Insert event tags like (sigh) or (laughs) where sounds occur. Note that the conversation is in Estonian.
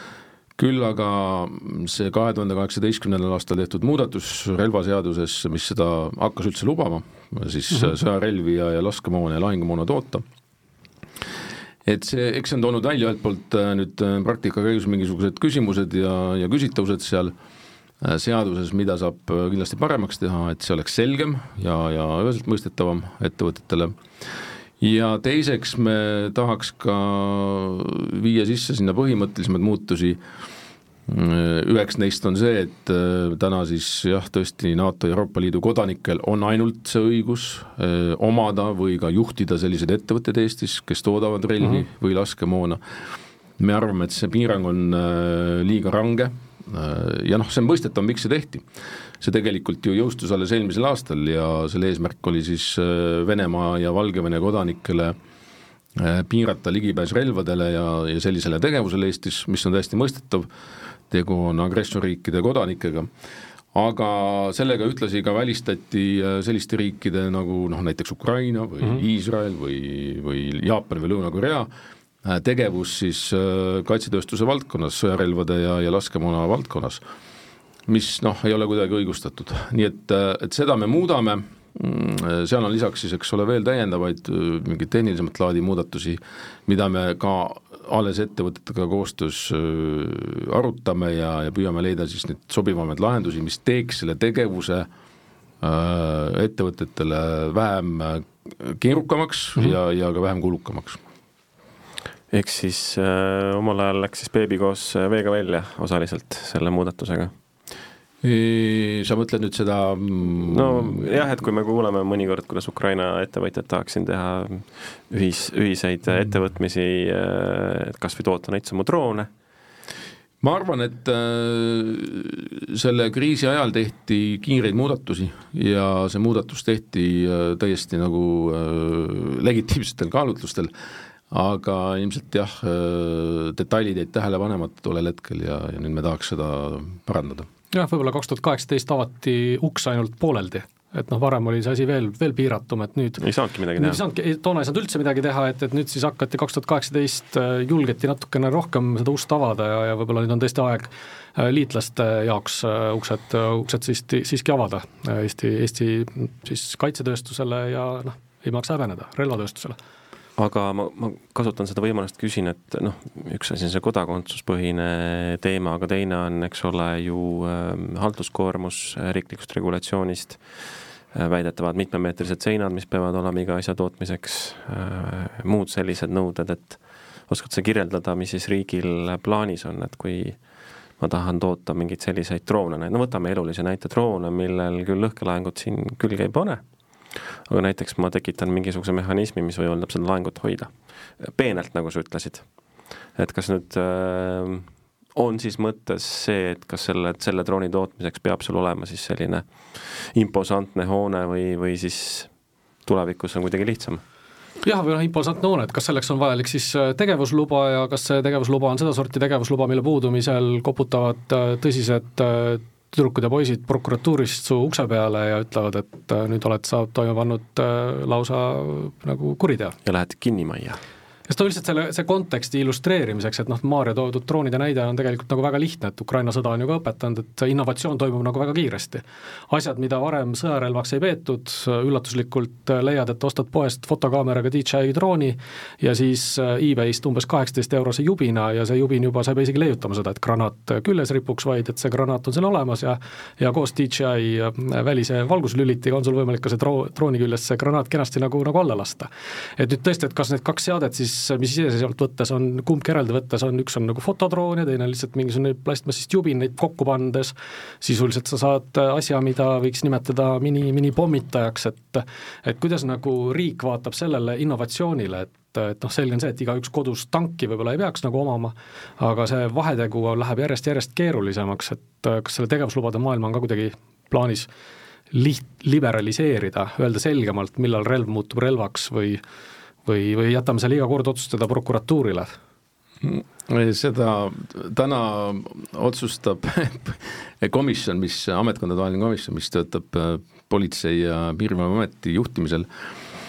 küll aga see kahe tuhande kaheksateistkümnendal aastal tehtud muudatus relvaseaduses, mis seda hakkas üldse lubama, siis mm -hmm. sõjarelvi ja, ja laskemoona ja lahingumoona toota et see, eks see on toonud välja ühelt poolt äh, nüüd äh, praktika käigus mingisugused küsimused ja, ja küsitavused seal äh, seaduses, mida saab kindlasti paremaks teha, et see oleks selgem ja, ja üheselt mõistetavam ettevõtetele. Ja teiseks me tahaks ka viia sisse sinna põhimõttelisemaid muutusi üheks neist on see, et äh, täna siis jah, tõesti NATO ja Euroopa Liidu kodanikel on ainult see õigus äh, omada või ka juhtida selliseid ettevõtteid Eestis, kes toodavad relvi mm -hmm. või laskemoona. me arvame, et see piirang on äh, liiga range ja noh, see on mõistetav, miks see tehti. See tegelikult ju jõustus alles eelmisel aastal ja selle eesmärk oli siis Venemaa ja Valgevene kodanikele piirata ligipääs relvadele ja, ja sellisele tegevusele Eestis, mis on täiesti mõistetav. Tegu on agressorriikide kodanikega, aga sellega ühtlasi ka välistati äh, selliste riikide nagu noh, näiteks Ukraina või mm -hmm. Iisrael või, või Jaapan või Lõuna-Korea äh, tegevus siis äh, kaitsetööstuse valdkonnas, sõjarelvade ja, ja laskemoona valdkonnas, mis noh, ei ole kuidagi õigustatud, nii et, et seda me muudame, mm, seal on lisaks siis, eks ole, veel täiendavaid mingeid tehnilisemat laadi muudatusi, mida me ka alles ettevõtetega koostöös äh, arutame ja, ja püüame leida siis neid sobivamaid lahendusi, mis teeks selle tegevuse äh, ettevõtetele vähem äh, keerukamaks mm -hmm. ja, ja ka vähem kulukamaks. eks siis äh, omal ajal läks siis beebi koos veega välja osaliselt selle muudatusega sa mõtled nüüd seda mm, nojah, et kui me kuuleme mõnikord, kuidas Ukraina ettevõtjad tahaks siin teha ühis, ühiseid mm. ettevõtmisi, äh, et kas või toota neid samu droone, ma arvan, et äh, selle kriisi ajal tehti kiireid muudatusi ja see muudatus tehti äh, täiesti nagu legitiimsetel kaalutlustel, aga ilmselt jah, detailid jäid tähele panemata tollel hetkel ja, ja nüüd me tahaks seda parandada jah, võib-olla kaks tuhat kaheksateist avati uks ainult pooleldi, et noh, varem oli see asi veel, veel piiratum, et nüüd ei saanudki midagi teha. ei saanudki, toona ei saanud üldse midagi teha, et, et nüüd siis hakati kaks tuhat kaheksateist, äh, julgeti natukene rohkem seda ust avada ja, ja võib-olla nüüd on tõesti aeg äh, liitlaste jaoks äh, uksed, uksed siiski, siiski avada Eesti, Eesti siis kaitsetööstusele ja noh, ei maksa häbeneda, relvatööstusele aga ma, ma kasutan seda võimalust, küsin, et noh, üks asi on see kodakondsuspõhine teema, aga teine on, eks ole, ju äh, halduskoormus riiklikust regulatsioonist äh,, väidetavad mitmemeetrised seinad, mis peavad olema iga asja tootmiseks äh,, muud sellised nõuded, et oskad sa kirjeldada, mis siis riigil plaanis on, et kui ma tahan toota mingeid selliseid droone, no võtame elulise näite, droone, millel küll lõhkelaengut siin külge ei pane aga näiteks ma tekitan mingisuguse mehhanismi, mis võimaldab seda laengut hoida. peenelt, nagu sa ütlesid. et kas nüüd äh, on siis mõttes see, et kas selle, selle drooni tootmiseks peab sul olema siis selline imposantne hoone või, või siis tulevikus on kuidagi lihtsam? jah, või noh, imposantne hoone, et kas selleks on vajalik siis äh, tegevusluba ja kas see tegevusluba on sedasorti tegevusluba, mille puudumisel koputavad äh, tõsised äh, tüdrukud ja poisid prokuratuurist su ukse peale ja ütlevad, et äh, nüüd oled sa toime pannud äh, lausa nagu kuriteo. ja lähed kinnimajja sest no lihtsalt selle, see konteksti illustreerimiseks, et noh, Maarja toodud droonide näide on tegelikult nagu väga lihtne, et Ukraina sõda on ju ka õpetanud, et see innovatsioon toimub nagu väga kiiresti. asjad, mida varem sõjarelvaks ei peetud, üllatuslikult leiad, et ostad poest fotokaameraga DJI drooni ja siis äh, e-Bayst umbes kaheksateist eurose jubina ja see jubin juba, sa ei pea isegi leiutama seda, et granaat küljes ripuks, vaid et see granaat on seal olemas ja ja koos DJI äh, välise valguslülitiga on sul võimalik ka see droo-, drooni küljest see granaat kenasti nagu, nagu alla lasta. et nüüd tõesti, et kas need kaks seadet siis mis, iseseisvalt võttes on, kumbki eraldi võttes on, üks on nagu fotodroon ja teine on lihtsalt mingisugune plastmassist jubin, neid kokku pannes sisuliselt sa saad asja, mida võiks nimetada mini, minipommitajaks, et et kuidas nagu riik vaatab sellele innovatsioonile, et et noh, selge on see, et igaüks kodus tanki võib-olla ei peaks nagu omama, aga see vahetegu läheb järjest-järjest keerulisemaks, et kas selle tegevuslubade maailma on ka kuidagi plaanis liht-, liberaliseerida, öelda selgemalt, millal relv muutub relvaks või või, või jätame selle iga kord otsustada prokuratuurile? seda täna otsustab (laughs) komisjon, mis, ametkondadevaheline komisjon, mis töötab äh, Politsei- ja Piirivalveameti juhtimisel